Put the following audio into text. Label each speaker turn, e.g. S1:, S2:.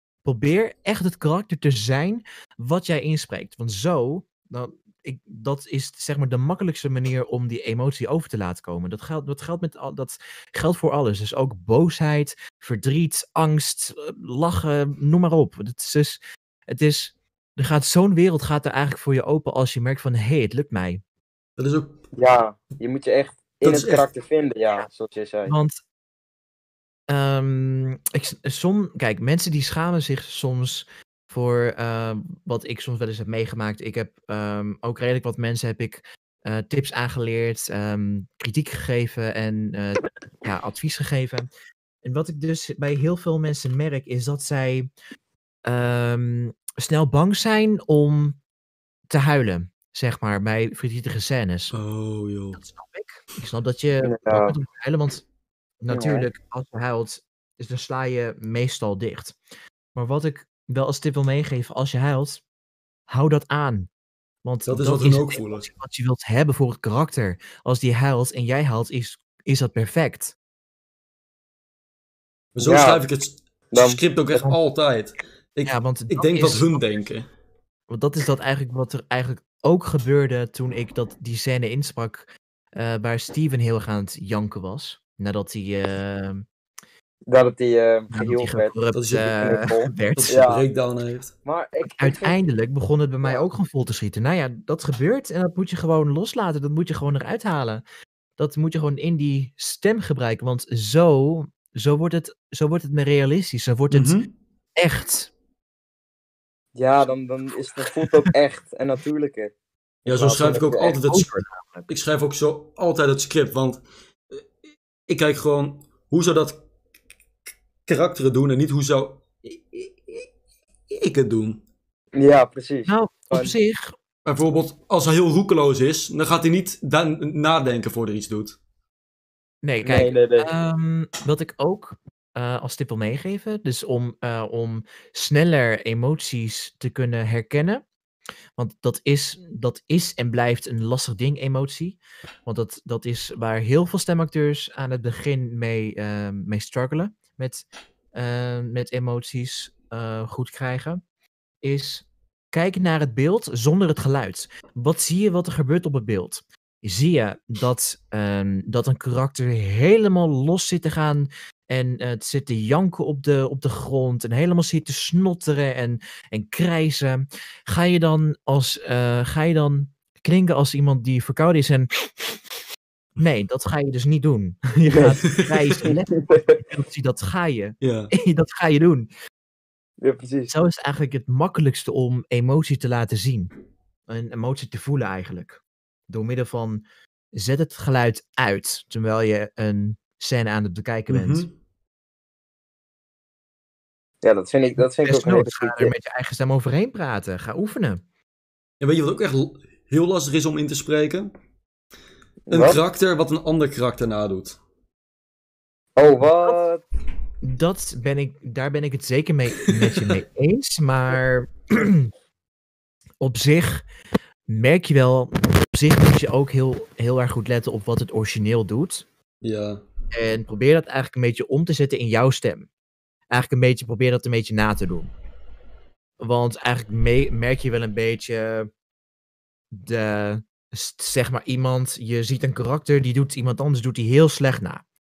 S1: Probeer echt het karakter te zijn wat jij inspreekt. Want zo, nou, ik, dat is zeg maar de makkelijkste manier om die emotie over te laten komen. Dat geldt, dat geldt, met al, dat geldt voor alles. Dus ook boosheid, verdriet, angst, eh, lachen, noem maar op. Het is, dus- het is, er gaat zo'n wereld gaat er eigenlijk voor je open als je merkt van, hé, hey, het lukt mij.
S2: Dat is ook...
S3: Ja, je moet je echt in
S2: Dat is
S3: het
S2: echt-
S3: karakter vinden, ja, zoals je zei.
S1: Want ehm, ik, s- som, kijk, mensen die schamen zich soms voor ehm, wat ik soms wel eens heb meegemaakt. Ik heb ehm, ook redelijk wat mensen heb ik eh, tips aangeleerd, ehm, kritiek gegeven en eh, ja, advies gegeven. En wat ik dus bij heel veel mensen merk, is dat zij ehm, snel bang zijn om te huilen, zeg maar, bij verdrietige scènes.
S2: Oh joh.
S1: Dat snap ik. Ik snap dat je bang
S3: Inderdaad.
S1: bent om te huilen, want natuurlijk, als je huilt, dus dan sla je meestal dicht. Maar wat ik wel als tip wil meegeven, als je huilt, hou dat aan. Want
S2: Dat is wat hun ook
S1: het
S2: voelen.
S1: emotie Wat je wilt hebben voor het karakter. Als die huilt en jij huilt, is, is dat perfect.
S2: Maar zo
S3: Ja.
S2: schrijf ik het
S3: Dan-
S2: script ook echt
S3: dan-
S2: altijd. Ik,
S1: Ja, want
S2: ik denk
S1: is,
S2: wat hun denken.
S1: Want dat is dat eigenlijk wat er eigenlijk ook gebeurde toen ik dat, die scène insprak. eh, waar Steven heel erg aan het janken was. Nadat hij, eh,
S3: Dat het die eh
S1: nadat hij
S3: geheeld werd.
S1: gecorrupt,
S2: Dat is ook een
S1: eh,
S3: knuffel.
S1: werd.
S2: Dat ze
S3: Ja.
S2: breakdown heeft.
S3: Maar ik, ik vind-
S1: Uiteindelijk begon het bij mij
S3: Ja.
S1: ook gewoon vol te schieten. Nou ja, dat gebeurt en dat moet je gewoon loslaten. Dat moet je gewoon eruit halen. Dat moet je gewoon in die stem gebruiken. Want zo, zo, wordt, het, zo wordt het meer realistisch. Zo wordt het
S2: Mhm.
S1: echt.
S3: ja, dan, dan is het, voelt het ook echt en natuurlijker.
S2: Ja, zo
S3: plaats
S2: schrijf ik
S3: van
S2: ook
S3: dat je
S2: altijd het
S1: over-
S2: ik schrijf ook zo altijd het script, want eh, ik kijk gewoon hoe zou dat k- karakteren doen en niet hoe zou i- i- i- ik het doen.
S3: Ja, precies.
S1: Nou, op
S3: Gewoon-
S1: zich,
S2: Bijvoorbeeld, als hij heel roekeloos is, dan gaat hij niet da- nadenken voor hij iets doet.
S1: nee, kijk.
S3: nee, nee, nee.
S1: Ehm, wat ik ook eh, als tip wil meegeven, dus om, eh, om sneller emoties te kunnen herkennen. Want dat is, dat is en blijft een lastig ding, emotie. Want dat, dat is waar heel veel stemacteurs aan het begin mee, ehm, mee struggelen. Met, ehm, met emoties eh, goed krijgen. Is kijk naar het beeld zonder het geluid. Wat zie je wat er gebeurt op het beeld? zie je dat, ehm, dat een karakter helemaal los zit te gaan. En eh, het zit te janken op de, op de grond. En helemaal zit te snotteren en, en krijzen. Ga je, dan als, eh, ga je dan klinken als iemand die verkouden is en... Nee, dat ga je dus niet doen. Je gaat krijzen. Letterlijk, emotie, dat ga je.
S2: Ja.
S1: Dat ga je doen.
S3: Ja, precies.
S1: Zo is het eigenlijk het makkelijkste om emotie te laten zien. Een emotie te voelen eigenlijk. Door middel van zet het geluid uit terwijl je een scène aan het bekijken bent.
S2: Mhm.
S3: Ja, dat vind ik, dat vind ik ook een hele
S1: Desnoods
S3: goede
S1: ga er
S3: tip.
S1: met je eigen stem overheen praten. Ga oefenen.
S2: En weet je wat ook echt l- heel lastig is om in te spreken? Een
S3: Wat?
S2: karakter wat een ander karakter nadoet.
S3: Oh, wat?
S1: Dat ben ik, daar ben ik het zeker mee, met je mee eens. Maar op zich merk je wel, op zich moet je ook heel, heel erg goed letten op wat het origineel doet.
S2: Ja.
S1: En probeer dat eigenlijk een beetje om te zetten in jouw stem. Eigenlijk een beetje, probeer dat een beetje na te doen. Want eigenlijk me- merk je wel een beetje de, s- zeg maar iemand, je ziet een karakter, die doet iemand anders, doet die heel slecht na.